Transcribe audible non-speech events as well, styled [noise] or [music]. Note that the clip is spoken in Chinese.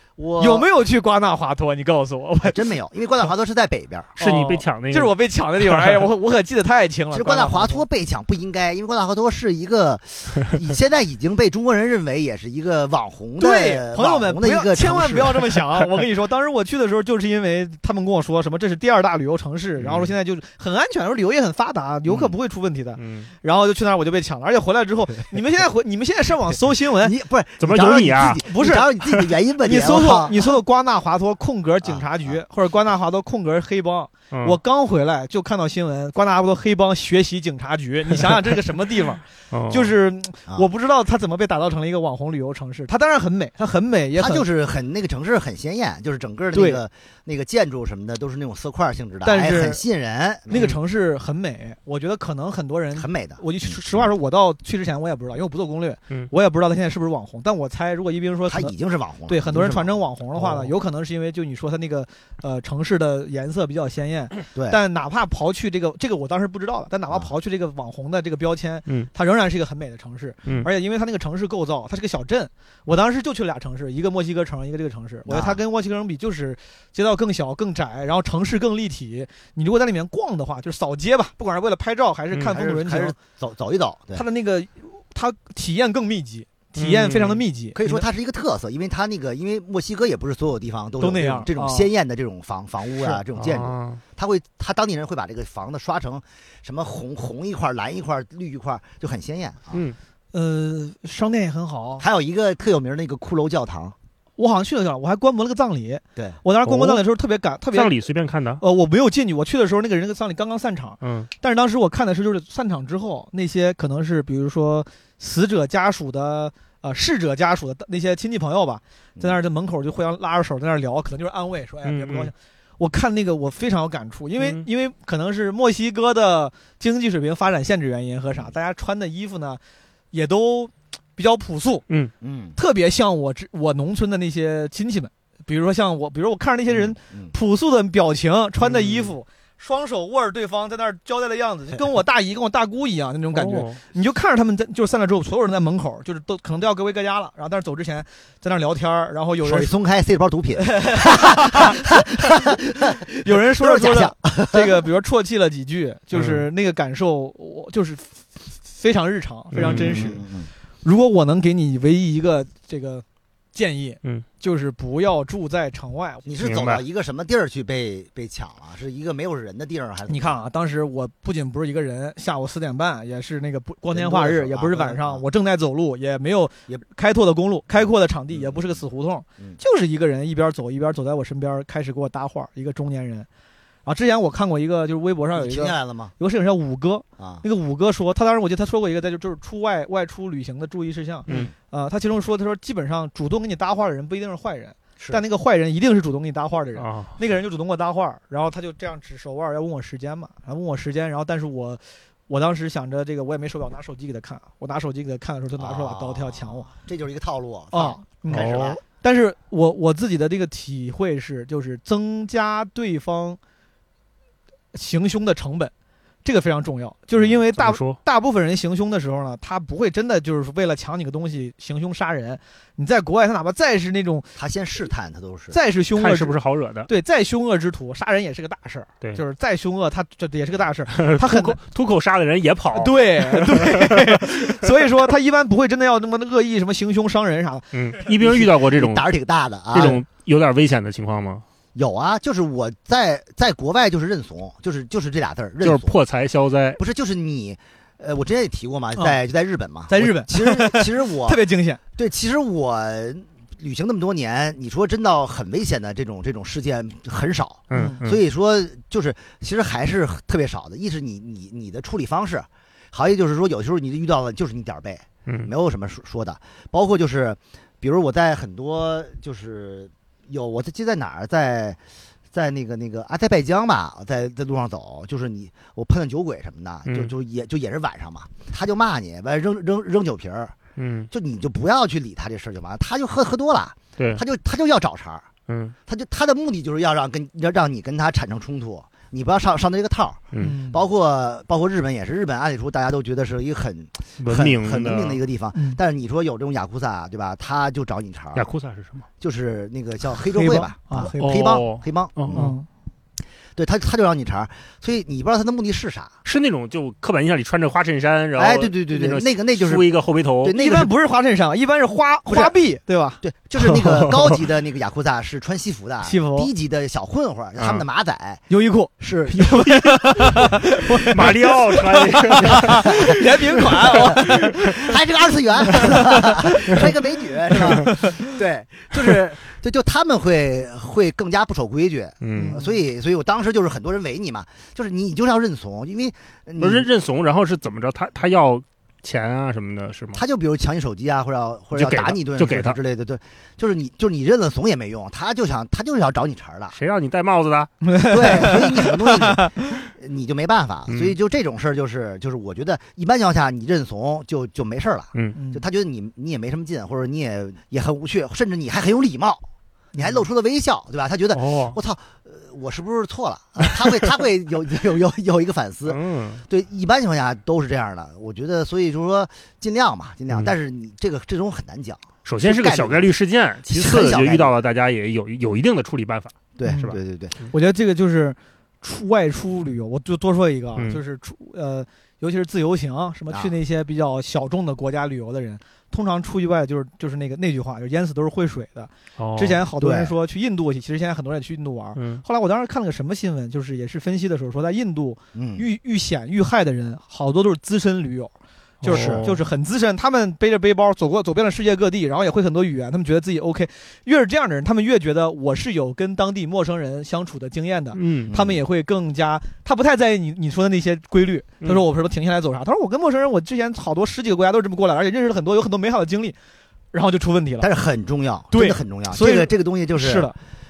我有没有去瓜纳华托？你告诉我， [laughs] 还真没有，因为瓜纳华托是在北边儿。是你被抢那个，就是我被抢的地方。哎呀，我我可记得太清了。其实瓜纳华托被抢不应该，因为瓜纳华托是 [laughs] 一个以现在已经被中国人认为也是一个网红的对，朋友们网红不的一要个千万城市不要这么想。啊 [laughs] 我跟你说，当时我去的时候，就是因为他们跟我说什么这是第二大旅游城市，嗯然后说现在就是很安全，说旅游业很发达，游客不会出问题的。嗯，然后就去那儿我就被抢了，而且回来之 [laughs] 后，你们现在回你们现在上网搜新闻，你不是怎么找有找你啊自己不是你找找你自己的原 [laughs] 因吧？你我搜靠搜你搜搜瓜纳华托空格警察局啊或者瓜纳华托空格黑帮。嗯我刚回来就看到新闻，瓜纳华托黑帮学习警察 [laughs] 局，你想想这是个什么地方？哦就是嗯啊我不知道它怎么被打造成了一个网红旅游城市。它当然很美，它很美，也它很就是很那个城市很鲜艳，就是整个的对那个那个建筑什么的都是那种色块性质的，但哎是很吸引人，那个城市很美。我觉得可能很多人，嗯很嗯美的。我就实实话说，我到去之前我也不知道，因为我不做攻略，嗯我也不知道它现在是不是网红。但我猜，如果一冰说嗯它可能已经是网红了，对很多人传承成网红的话呢，哦有可能是因为就你说它那个呃城市的颜色比较鲜艳，对但哪怕刨去这个这个我当时不知道的，但哪怕啊刨去这个网红的这个标签，嗯，它仍然是一个很美的城市，嗯而且因为它那个城市构造，它是个小镇，我当时就去俩城市，一个墨西哥城，一个这个城市，我觉得它啊跟墨西哥城比就是街道更小更窄，然后城市更立体，你如果在里面逛的话，就是扫街吧，不管是为了拍照还是嗯看还风土是人还情是，走走一走，对它。的那个它体验更密集，体验非常的密集，嗯可以说你们它是一个特色，因为它那个，因为墨西哥也不是所有地方都有都那这种样这种啊鲜艳的这种房房屋啊，是这种建筑，啊他会他当地人会把这个房子刷成什么红红一块儿、蓝一块儿、绿一块儿，就很鲜艳啊。嗯，呃商店也很好，还有一个特有名儿的那个骷髅教堂，我好像去了一趟，我还观摩了个葬礼。对我当时观摩葬礼的时候特别感，特别葬礼随便看的，呃，我没有进去，我去的时候那个人的葬礼刚刚散场，嗯但是当时我看的是就是散场之后那些可能是比如说死者家属的。呃，逝者家属的那些亲戚朋友吧，在那儿在门口就互相拉着手在那儿聊，可能就是安慰，说哎呀嗯别不高兴。我看那个我非常有感触，因为、嗯因为可能是墨西哥的经济水平发展限制原因和啥，大家穿的衣服呢也都比较朴素，嗯，特别像我之我农村的那些亲戚们，比如说像我，比如我看着那这些人嗯朴素的表情、穿的衣服、双手握着对方在那儿交代的样子，就跟我大姨、跟我大姑一样那种感觉。哦你就看着他们在就是散了之后，所有人在门口，就是都可能都要各回各家了，然后但是走之前在那儿聊天儿，然后有手一人松开塞了包毒品，有人说着说都是假 [laughs] 着，这个比如说啜泣了几句，就是那个感受，我就是非常日常、非常 [laughs] 真实。嗯嗯嗯如果我能给你唯一一个这个建议，嗯，就是不要住在城外。你是明走白到一个什么地儿去被被抢了？是一个没有人的地儿，还是怎么你看啊，当时我不仅不是一个人，下午四点半也是那个不光天化人多日，的时也候啊不是晚上，我正在走路，也没有也开拓的公路、开阔的场地，嗯也不是个死胡同嗯，就是一个人一边走一边走在我身边，开始给我搭话，一个中年人。啊，之前我看过一个，就是微博上有你一停个下来了吗？有个摄影师叫五哥，啊，那个五哥说，他当时我记得他说过一个，在就就是出外外出旅行的注意事项。嗯，呃，他其中说，他说基本上主动跟你搭话的人不一定是坏人，是但那个坏人一定是主动跟你搭嗯话的人。啊，那个人就主动给我搭话儿，然后他就这样指手腕儿要问我时间嘛，然后问我时间，然后但是我我当时想着这个我也没手表，拿手机给他看，我拿手机给他看的时候，他拿出把刀他要抢我啊，这就是一个套路啊，，嗯开始了哦，但是我我自己的这个体会是，就是增加对方行凶的成本，这个非常重要，就是因为嗯怎大么说？大部分人行凶的时候呢，他不会真的就是为了抢你个东西行凶杀人。你在国外，他哪怕再是那种他先试探，他都是再是凶恶看之是不是好惹的？对，再凶恶之徒，杀人也是个大事儿。对就是再凶恶，他这这也是个 [laughs] 大事儿。他很吐口吐口杀的人也跑，对对， [laughs] 所以说他一般不会真的要那么恶意什么行凶伤人啥的。嗯，一兵遇到过这 [laughs] 种胆儿挺大的啊。这种有点危险的情况吗？有啊，就是我在在国外就是认怂，就是就是这俩字儿，认就是怂。破财消灾，不是就是你，呃，我之前也提过嘛，嗯在就在日本嘛，在日 [laughs] 我本其实其实我特别惊险，对，其实我旅行那么多年，你说真到很危险的这种这种事件很少，嗯，嗯所以说就是其实还是特别少的。一是你你你的处理方式，还有一就是说有时候你遇到了就是你点儿背，嗯没有什么说说的。包括就是，比如我在很多就是有我在记得在哪儿，在在那个那个阿塞拜疆吧，在在路上走，就是你我碰见酒鬼什么的，就嗯就也就也是晚上嘛，他就骂你，完扔扔扔酒瓶儿，嗯，就你就不要去理他这事儿就完了，他就喝喝多了，对，他就他就要找茬儿。嗯他就他的目的就是要让跟要让你跟他产生冲突，你不要上上这个套儿。嗯，包括包括日本也是，日本按理说大家都觉得是一个很文明很很文明的一个地方，嗯但是你说有这种雅库萨对吧？他就找你茬儿雅，库萨是什么？就是那个叫黑社会吧，黑帮啊帮黑黑帮哦黑帮，哦哦，嗯，对他他就找你茬儿，所以你不知道他的目的是啥。是那种就刻板印象里穿着花衬衫，然后哎，对对对对，那种那个那就是梳一个后背头对，那一个是般不是花衬衫，一般是花不是花臂，对吧？对，就是那 [laughs] 个高级的那个雅库萨是穿西服的，西服低级的小混啊混儿，他们的马仔优衣库 [laughs] 是马里奥穿的 [laughs] 是 [laughs] 联名款，我还是个二次元， [laughs] 还一个美女是吧？ [laughs] 对，就是就就他们会会更加不守规矩，嗯，所以所以我当时就是很多人围你嘛，就是你你就是要认怂，因为你不是认认怂，然后是怎么着？他他要钱啊什么的，是吗？他就比如抢你手机啊，或者要或者就要给打他你一顿就给他，之类的，对，就是你就是你认了怂也没用，他就想他就是要找你茬儿的 [laughs] 谁让你戴帽子的？对，所以你很多东西你就没 [laughs] 办法，嗯所以就这种事儿就是就是我觉得一般情况下你认怂就就没事儿了。嗯嗯就他觉得你你也没什么劲，或者你也也很无趣，甚至你还很有礼貌，你还露出了微笑，对吧？他觉得哦，我操，呃我是不是错了？啊他会他会有 [laughs] 有有有一个反思。嗯，对，一般情况下都是这样的。我觉得，所以就是说尽量嘛，尽量。嗯但是你这个这种很难讲，首先是个小概率事件，其很次就小概率遇到了大家也有有一定的处理办法。对，嗯是吧对对对，我觉得这个就是出外出旅游，我就多说一个啊，嗯就是出呃，尤其是自由行，什么啊去那些比较小众的国家旅游的人，通常出去外就是就是那个那句话，就是淹死都是会水的。哦之前好多人对说去印度去，其实现在很多人也去印度玩。嗯后来我当时看了个什么新闻，就是也是分析的时候说，在印度嗯，遇遇险遇害的人好多都是资深驴友，就是、哦就是很资深，他们背着背包走过走遍了世界各地，然后也会很多语言，他们觉得自己 OK。越是这样的人，他们越觉得我是有跟当地陌生人相处的经验的。嗯他们也会更加，他不太在意你你说的那些规律。嗯他说我什么停下来走啥？他说我跟陌生人，我之前好多十几个国家都是这么过来，而且认识了很多，有很多美好的经历，然后就出问题了。但是很重要，对真的很重要。所以这个这个东西就是的，